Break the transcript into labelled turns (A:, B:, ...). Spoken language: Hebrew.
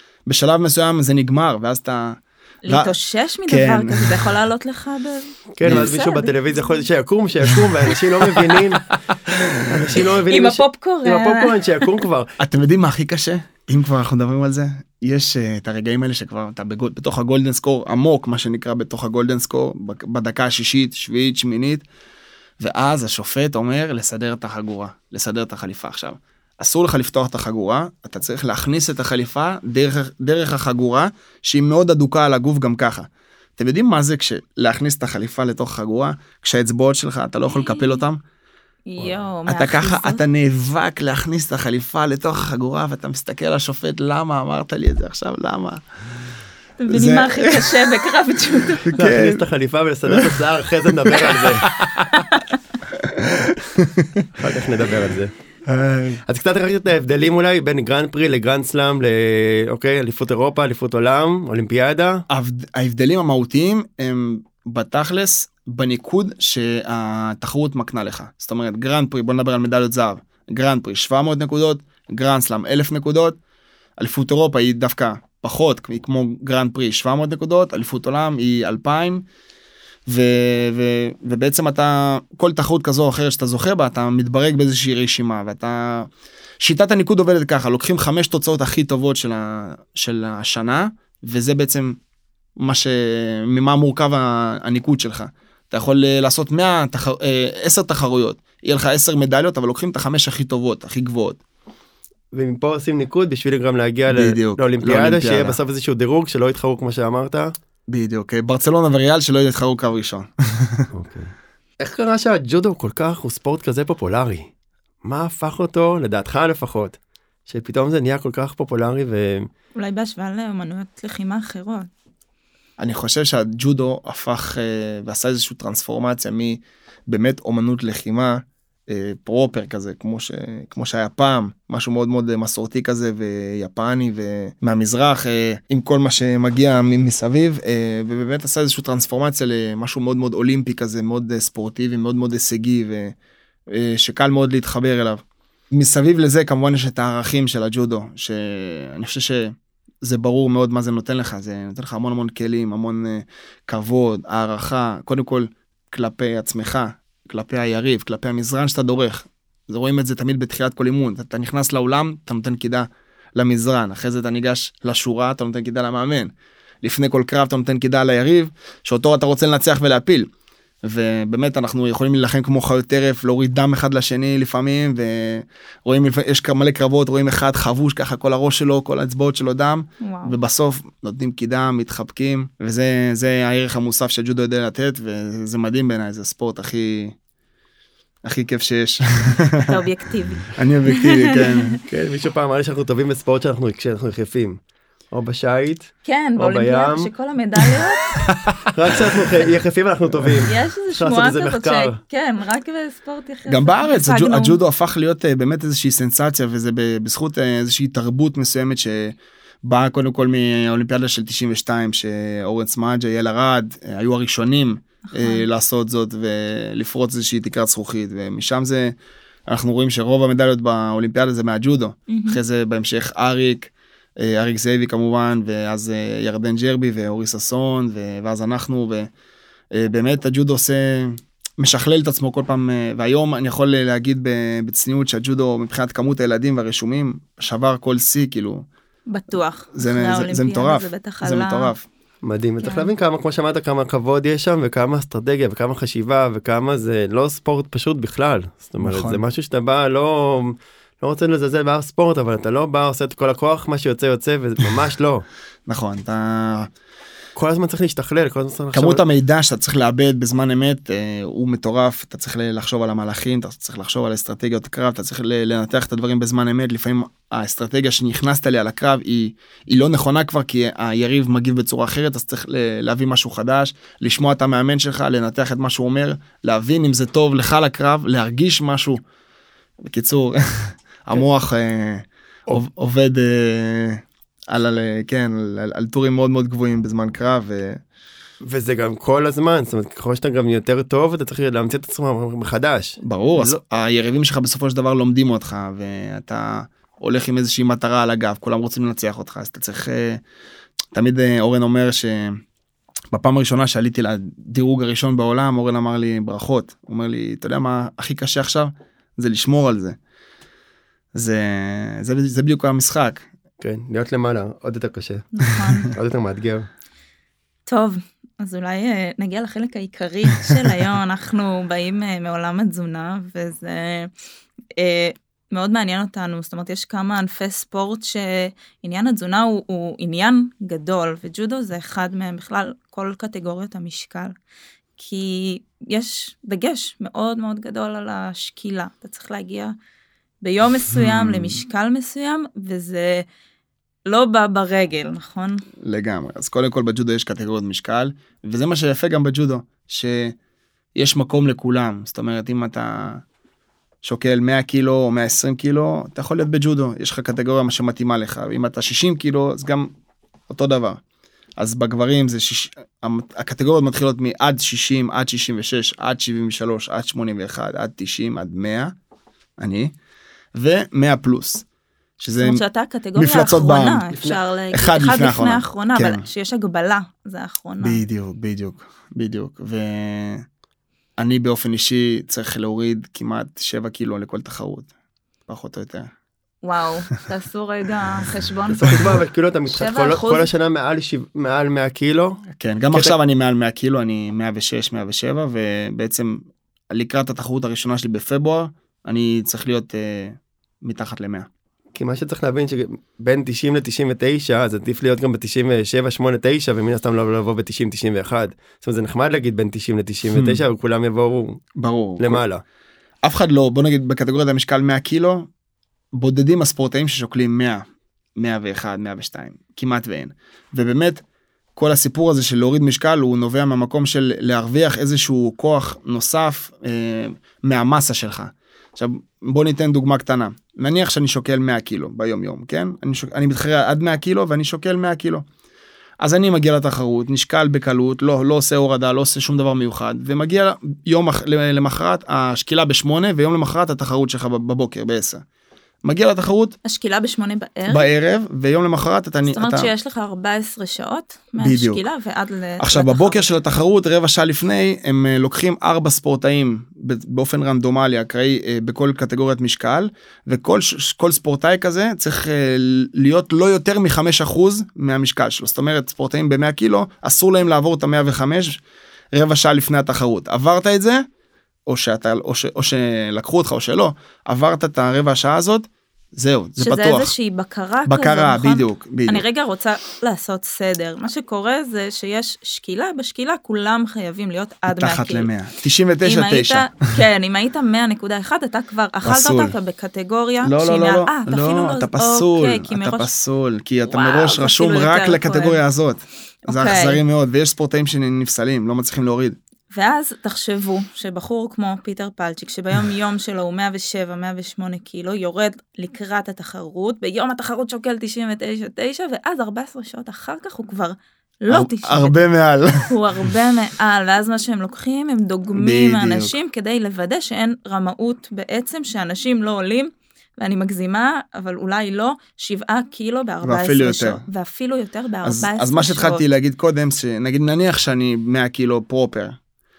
A: ובשלב מסוים זה נגמר ואז אתה.
B: להתאושש מדבר כן. כזה זה יכול לעלות לך ב...
C: כן ואז מישהו בטלוויזיה יכול שיקום שיקום ואנשים לא מבינים. אנשים לא מבינים.
B: עם הפופקורן.
C: עם הפופקורן שיקום כבר.
A: אתם יודעים מה הכי קשה? אם כבר אנחנו מדברים על זה יש uh, את הרגעים האלה שכבר אתה בתוך הגולדן סקור עמוק מה שנקרא בתוך הגולדן סקור בדקה השישית שביעית שמינית. ואז השופט אומר לסדר את החגורה לסדר את החליפה עכשיו. אסור לך לפתוח את החגורה אתה צריך להכניס את החליפה דרך דרך החגורה שהיא מאוד אדוקה על הגוף גם ככה. אתם יודעים מה זה כשלהכניס את החליפה לתוך החגורה כשהאצבעות שלך אתה לא יכול לקפל אותם.
B: יואו,
A: אתה ככה אתה נאבק להכניס את החליפה לתוך החגורה ואתה מסתכל על השופט למה אמרת לי את זה עכשיו למה.
B: אתם מבינים מה הכי קשה בקרב ג'ודו.
C: להכניס את החליפה ולסדר את השיער אחרי זה נדבר על זה. אחר כך נדבר על זה. אז קצת רק את ההבדלים אולי בין גרנד פרי לגרנד סלאם לאוקיי אליפות אירופה אליפות עולם אולימפיאדה.
A: ההבדלים המהותיים הם בתכלס בניקוד שהתחרות מקנה לך. זאת אומרת, גרנד פרי, בוא נדבר על מדליות זהב. גרנד פרי 700 נקודות, גרנד סלאם 1000 נקודות. אליפות אירופה היא דווקא פחות, היא כמו גרנד פרי 700 נקודות, אליפות עולם היא 2000. ו, ו, ובעצם אתה כל תחרות כזו או אחרת שאתה זוכה בה אתה מתברג באיזושהי רשימה ואתה שיטת הניקוד עובדת ככה לוקחים חמש תוצאות הכי טובות של, ה, של השנה וזה בעצם מה ש... ממה מורכב הניקוד שלך. אתה יכול אה, לעשות 100, תח... 10 אה, תחרויות, יהיה לך 10 מדליות, אבל לוקחים את החמש הכי טובות, הכי גבוהות.
C: ומפה עושים ניקוד בשביל גם להגיע בדיוק, לאולימפיאדה, שיהיה בסוף איזשהו דירוג שלא יתחרו כמו שאמרת.
A: בדיוק, אה, ברצלונה וריאל שלא יתחרו קו ראשון.
C: אוקיי. איך קרה שהג'ודו כל כך הוא ספורט כזה פופולרי? מה הפך אותו, לדעתך לפחות, שפתאום זה נהיה כל כך פופולרי ו...
B: אולי בהשוואה לאמנויות לחימה אחרות.
A: אני חושב שהג'ודו הפך אה, ועשה איזושהי טרנספורמציה מבאמת אומנות לחימה פרופר כזה כמו ש... כמו שהיה פעם משהו מאוד מאוד מסורתי כזה ויפני ומהמזרח אה, עם כל מה שמגיע מסביב ובאמת עשה איזושהי טרנספורמציה למשהו מאוד מאוד אולימפי כזה מאוד ספורטיבי מאוד מאוד הישגי ושקל מאוד להתחבר אליו. מסביב לזה כמובן יש את הערכים של הג'ודו שאני חושב ש... זה ברור מאוד מה זה נותן לך, זה נותן לך המון המון כלים, המון כבוד, הערכה, קודם כל כלפי עצמך, כלפי היריב, כלפי המזרן שאתה דורך. רואים את זה תמיד בתחילת כל אימון, אתה נכנס לאולם, אתה נותן קידה למזרן, אחרי זה אתה ניגש לשורה, אתה נותן קידה למאמן. לפני כל קרב אתה נותן קידה ליריב, שאותו אתה רוצה לנצח ולהפיל. ובאמת אנחנו יכולים להילחם כמו חיות טרף להוריד דם אחד לשני לפעמים ורואים יש מלא קרבות רואים אחד חבוש ככה כל הראש שלו כל האצבעות שלו דם וואו. ובסוף נותנים קידם מתחבקים וזה זה הערך המוסף שג'ודו יודע לתת וזה מדהים בעיניי זה ספורט הכי. הכי כיף שיש.
B: אתה אובייקטיבי.
A: אני אובייקטיבי כן.
C: כן מישהו פעם אמר לי שאנחנו טובים בספורט שאנחנו כשאנחנו יחפים. או בשיט,
B: כן, או בים. שכל המדליות.
C: רק כשאנחנו יחפים אנחנו טובים.
B: יש איזה שמועה כזאת כן, רק בספורט יחפים.
A: גם בארץ הג'ודו הפך להיות אה, באמת איזושהי סנסציה וזה בזכות אה, איזושהי תרבות מסוימת שבאה קודם כל מהאולימפיאדה של 92 שאורנס מאג'ה, יאל ארד, אה, היו הראשונים נכון. לעשות זאת ולפרוץ איזושהי תקרת זכוכית ומשם זה אנחנו רואים שרוב המדליות באולימפיאדה זה מהג'ודו אחרי זה בהמשך אריק. אה, אריק זאבי כמובן ואז אה, ירדן ג'רבי ואורי ששון ואז אנחנו ובאמת הג'ודו עושה משכלל את עצמו כל פעם אה, והיום אני יכול להגיד בצניעות שהג'ודו מבחינת כמות הילדים והרשומים שבר כל שיא כאילו.
B: בטוח.
A: זה, זה, זה מטורף. זה, זה מטורף.
C: מדהים, וצריך כן. להבין כמה, כמו שאמרת, כמה כבוד יש שם, וכמה אסטרטגיה, וכמה חשיבה, וכמה זה לא ספורט פשוט בכלל. זאת אומרת, נכון. זה משהו שאתה בא לא... לא רוצה לזלזל באף ספורט אבל אתה לא בא עושה את כל הכוח מה שיוצא יוצא וזה ממש לא.
A: נכון אתה
C: כל הזמן צריך להשתכלל, כל הזמן צריך לחשוב...
A: כמות המידע שאתה צריך לאבד בזמן אמת אה, הוא מטורף, אתה צריך לחשוב על המהלכים, אתה צריך לחשוב על אסטרטגיות קרב, אתה צריך לנתח את הדברים בזמן אמת, לפעמים האסטרטגיה שנכנסת אליה לקרב היא, היא לא נכונה כבר כי היריב מגיב בצורה אחרת, אז צריך להביא משהו חדש, לשמוע את המאמן שלך, לנתח את מה שהוא אומר, להבין אם זה טוב לך לקרב, להרגיש משהו. בקיצור, המוח אה, עובד אה, על, על כן על, על טורים מאוד מאוד גבוהים בזמן קרב. ו...
C: וזה גם כל הזמן זאת אומרת ככל שאתה גם יותר טוב אתה צריך להמציא את עצמך מחדש.
A: ברור לא... היריבים שלך בסופו של דבר לומדים אותך ואתה הולך עם איזושהי מטרה על הגב כולם רוצים לנצח אותך אז אתה צריך אה, תמיד אורן אומר שבפעם הראשונה שעליתי לדירוג הראשון בעולם אורן אמר לי ברכות הוא אומר לי אתה יודע מה הכי קשה עכשיו זה לשמור על זה. זה זה, זה בדיוק המשחק
C: כן, להיות למעלה עוד יותר קשה.
B: נכון.
C: עוד יותר מאתגר.
B: טוב, אז אולי אה, נגיע לחלק העיקרי של היום, אנחנו באים אה, מעולם התזונה, וזה אה, מאוד מעניין אותנו, זאת אומרת, יש כמה ענפי ספורט שעניין התזונה הוא, הוא עניין גדול, וג'ודו זה אחד מהם, בכלל, כל קטגוריות המשקל. כי יש דגש מאוד מאוד גדול על השקילה, אתה צריך להגיע ביום מסוים למשקל מסוים, וזה לא בא ברגל, נכון?
A: לגמרי. אז קודם כל בג'ודו יש קטגוריות משקל, וזה מה שיפה גם בג'ודו, שיש מקום לכולם. זאת אומרת, אם אתה שוקל 100 קילו או 120 קילו, אתה יכול להיות בג'ודו, יש לך קטגוריה שמתאימה לך, ואם אתה 60 קילו, אז גם אותו דבר. אז בגברים זה שיש... הקטגוריות מתחילות מעד 60 עד 66 עד 73 עד 81 עד 90 עד 100 אני ו100 פלוס.
B: שזה זאת אומרת שאתה הקטגוריה האחרונה, אפשר להגיד,
A: אחד לפני האחרונה,
B: האחרונה כן. אבל שיש הגבלה, זה האחרונה.
A: בדיוק, בדיוק, בדיוק. ואני באופן אישי צריך להוריד כמעט 7 קילו לכל תחרות, פחות או יותר.
B: וואו, תעשו רגע חשבון.
C: תעשו חשבון, אבל כאילו אתה מתחת כל השנה מעל 100 קילו.
A: כן, גם עכשיו אני מעל 100 קילו, אני 106, 107, ובעצם לקראת התחרות הראשונה שלי בפברואר, אני צריך להיות אה, מתחת ל-100.
C: כי מה שצריך להבין שבין 90 ל-99 אז עדיף להיות גם ב-97, 8, 9 ומן הסתם לא לבוא ב-90, 91. זאת אומרת זה נחמד להגיד בין 90 ל-99 hmm. וכולם יבואו
A: ברור
C: למעלה.
A: אף אחד לא בוא נגיד בקטגוריית המשקל 100 קילו בודדים הספורטאים ששוקלים 100, 101, 102 כמעט ואין. ובאמת כל הסיפור הזה של להוריד משקל הוא נובע מהמקום של להרוויח איזשהו כוח נוסף אה, מהמסה שלך. עכשיו בוא ניתן דוגמה קטנה נניח שאני שוקל 100 קילו ביום יום כן אני, שוק, אני מתחרה עד 100 קילו ואני שוקל 100 קילו. אז אני מגיע לתחרות נשקל בקלות לא לא עושה הורדה לא עושה שום דבר מיוחד ומגיע יום למחרת השקילה בשמונה ויום למחרת התחרות שלך בבוקר בעשר. מגיע לתחרות
B: השקילה בשמונה בערב?
A: בערב ויום למחרת אתה
B: זאת אומרת אתה... שיש לך 14 שעות מהשקילה ועד לתחרות.
A: עכשיו בבוקר של התחרות רבע שעה לפני הם אה, לוקחים ארבע ספורטאים באופן רנדומלי אקראי אה, בכל קטגוריית משקל וכל כל ספורטאי כזה צריך אה, להיות לא יותר מחמש אחוז מהמשקל שלו. זאת אומרת ספורטאים ב-100 קילו אסור להם לעבור את ה-105 רבע שעה לפני התחרות. עברת את זה או שאתה או, ש, או שלקחו אותך או שלא עברת את הרבע השעה הזאת זהו זה
B: שזה
A: בטוח.
B: שזה איזושהי בקרה
A: בקרה כזה, נכון? בדיוק, בדיוק.
B: אני רגע רוצה לעשות סדר מה שקורה זה שיש שקילה בשקילה כולם חייבים להיות עד 100
A: קילו. מתחת ל-100 99 9.
B: כן אם היית 100.1 אתה כבר אכלת אותה בקטגוריה
A: לא לא לא לא, 아, אתה, לא, לא אתה פסול אוקיי, אתה מראש... פסול כי אתה וואו, מראש רשום רק לקטגוריה הזאת. זה אוקיי. אכזרי מאוד ויש ספורטאים שנפסלים לא מצליחים להוריד.
B: ואז תחשבו שבחור כמו פיטר פלצ'יק שביום יום שלו הוא 107 108 קילו יורד לקראת התחרות ביום התחרות שוקל 99 9 ואז 14 שעות אחר כך הוא כבר לא 90.
A: הרבה מעל.
B: הוא הרבה מעל ואז מה שהם לוקחים הם דוגמים אנשים כדי לוודא שאין רמאות בעצם שאנשים לא עולים. ואני מגזימה אבל אולי לא 7 קילו ב-14 שעות ואפילו יותר ב-14 שעות.
A: אז מה שהתחלתי להגיד קודם שנגיד נניח שאני 100 קילו פרופר